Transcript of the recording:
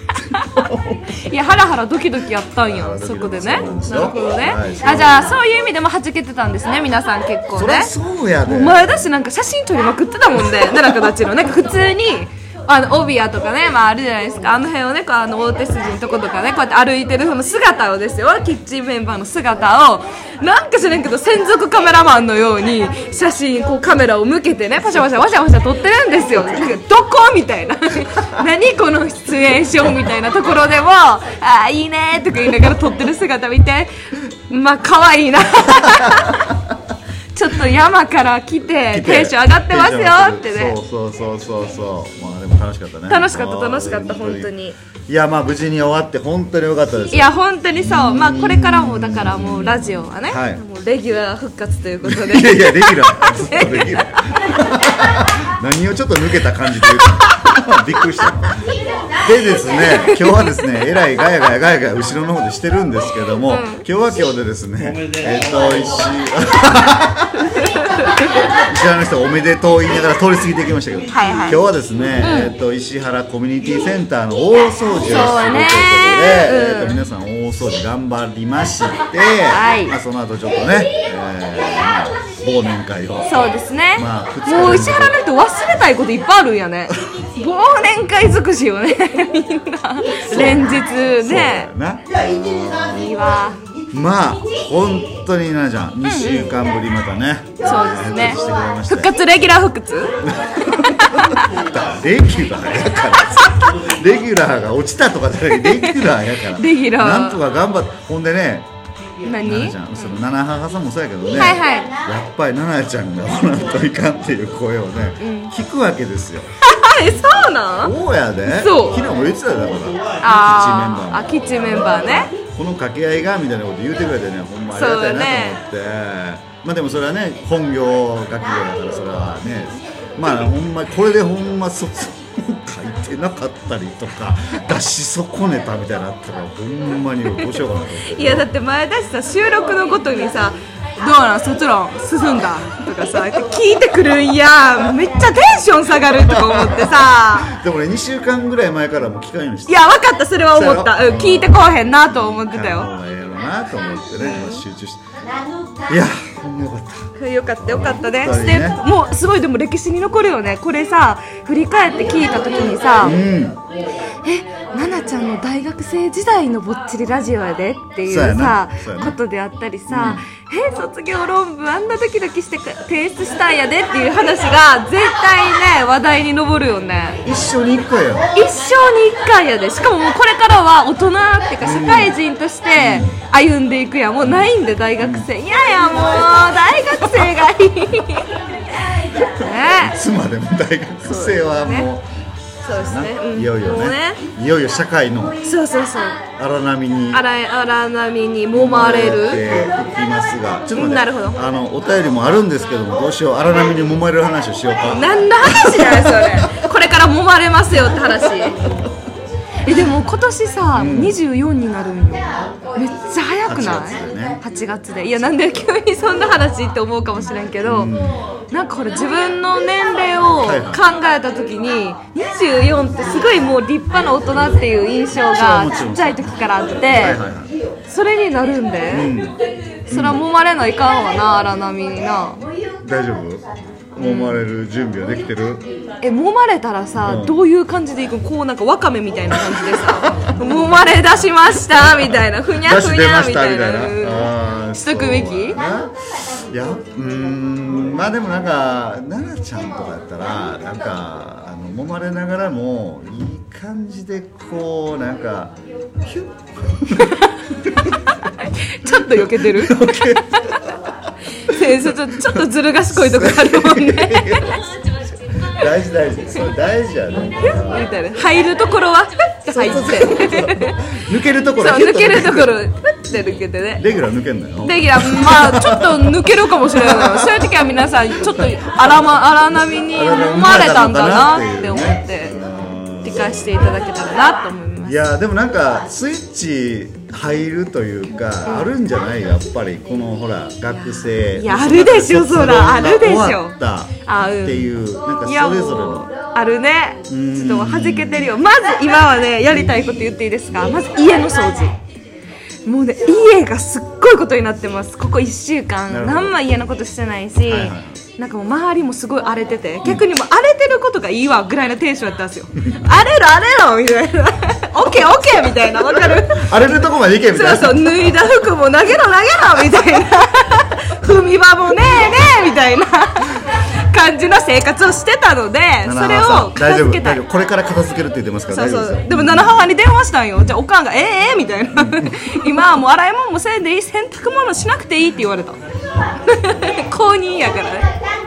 やハラハラドキドキやったんやラドキそドキこでねそうなんですなよるほどね、はいあじゃあそういう意味でもはじけてたんですね皆さん結構そりねゃそうやで、前だしなんか写真撮りまくってたもんね奈良子たちのなんか普通にあの帯屋とかね、まあ、あるじゃないですかあの辺をねこうあの大手筋のとことかねこうやって歩いてるその姿をですよキッチンメンバーの姿をなんか知らんけど専属カメラマンのように写真こうカメラを向けてねパシャパシャワシャワシャ撮ってるんですよなんかどこみたいな 何このシチュエーションみたいなところでもああいいねーとか言いながら撮ってる姿見てまあ可愛いなちょっと山から来てテンション上がってますよってねそうそうそうそうそうまあでも楽しかったね楽しかった楽しかった本当にいやまあ無事に終わって本当に良かったですいや本当にそうまあこれからもだからもうラジオはね、はいもうレギュラー復活ということでいやいやレギュラーずっとレギュラー何をちょっと抜けた感じで言うた びっくりしたでですね今日はですねえらいガヤガヤガヤガヤ後ろの方でしてるんですけども、今日は今日でですねえっと石石原の人おめでとう言いながら通り過ぎていきましたけど、はいはい今日はですね、えっと石原コミュニティセンターの大掃除をするということで、そうねえっと皆さん大掃除頑張りまして、はいまあ、その後ちょっとね、えーまあ忘年会をそうですね、まあ二日もう石原の人忘れたいこといっぱいあるんや ね忘年会尽くしよね みんな連日そうだねよな。いいわまあ本当にななちゃん2週間ぶりまたね、そうですね復活してくれました復活レギュラー復活レギュラーやからレギュラーが落ちたとかじゃないレギュラーやからレギュラーなんとか頑張ってほんでねなな何 ちゃんそのななはがさんもそうやけどね、はいはいやっぱりななちゃんがおらんといかんっていう声をね、聞くわけですよえそうなんそうやでそう昨日も言ってたよだからキッチンメンバーもあーあキッチンメンバーねこの掛け合いがみたいなこと言うてくれてねほんまありがたいなと思って、まあでもそれはね本業学業だからそれはねまあほんまこれでほんま卒論書いてなかったりとか出し損ねたみたいなのあったからほんまにどうしようかなと思っていやだって前だしさ収録のごとにさ「どうなん卒論進んだ」とかさ聞いてくるんやめっちゃテンション下がるとか思ってさでもね2週間ぐらい前からもう聞かんようにしいてや分かったそれは思った、そううやんろ、聞いてこうへんなと思ってたよもうええやろなと思ってね、まあ集中していやほんまよかったよかったよかったね本当にねしてもうすごいでも歴史に残るよねこれさ振り返って聞いた時にさうんえ奈々ちゃんの大学生時代のぼっちりラジオやでっていうそうやさなそうやなことであったりさ、え卒業論文あんなドキドキしてか提出したんやでっていう話が絶対ね話題に上るよね一緒に行くよ一生に一回やでしかももうこれからは大人っていうか社会人として歩んでいくやんもうないんで大学生いやいやもう大学生がいい ねいつまでも大学生はもうそうですね、うんいよいよもうねいよいよ社会のそうそうそう荒波に荒荒波に揉まれるいきますがちょっと待ってなるほどあのお便りもあるんですけどもどうしよう荒波に揉まれる話をしようか何の話だよそれこれから揉まれますよって話えでも今年さ、24になるんよめっちゃ早くない8月でね8月でいやなんで急にそんな話って思うかもしれんけど、なんかほら自分の年齢を考はいはいえた時に24ってすごいもう立派な大人っていう印象がもちちろんっちゃい時からあっはいはいてはいそれになるんでそれは揉まれないかんわな荒波にな大丈夫揉まれる準備はできてるえ揉まれたらさうんどういう感じでいくこうなんかワカメみたいな感じでさ 揉まれ出しましたみたいなふに出ゃふしに出まゃみしたたみいたいななあーしとくべきそうやないやうーんまあでもなんか奈々ちゃんとかやったらなんかあの揉まれながらもいい感じでこうなんかヒュッちょっと避けて る先生ちょちょっとずる賢いとこあるもんね 大事大事それ大事やねみたいな入るところはふって入って抜けるところそうヒュッ抜とけるところふって抜けてねレギュラー抜けんのよレギュラーまあちょっと抜けるかもしれないそういう時は皆さんちょっと荒,、ま、荒波に生まれたんだなって思って理解していただけたらなと思いまいすやでもなんかスイッチ入るというかあるんじゃないやっぱりこのほら学生いやあるでしょ卒論そらあるでしょ終わったあっうんていうなんかいやそもれぞれうのあるねちんょっとはじけてるよまず今はねやりたいこと言っていいですかまず家の掃除もうね家がすっごいことになってますここ1週な間るほど何枚家のことしてないし、はいはいはなんかもう周りもすごい荒れてて逆にもう荒れてることがいいわぐらいのテンションやったんですよ 荒れろ荒れろみた いなオッケーオッケーみたいなわかる荒れるとこまで行けみたいそうなそう脱いだ服も投げろ投げろみたいな踏み場もねえねえみたいな感じの生活をしてたのでそれを片大丈付夫けた大い丈夫これから片付けるって言ってますからそう大丈そ夫ですうよでも七母に電話したんよじゃあおかんが「ええええみたいな「 今はもう洗い物もせんでいい洗濯物しなくていい」って言われた 公認やからね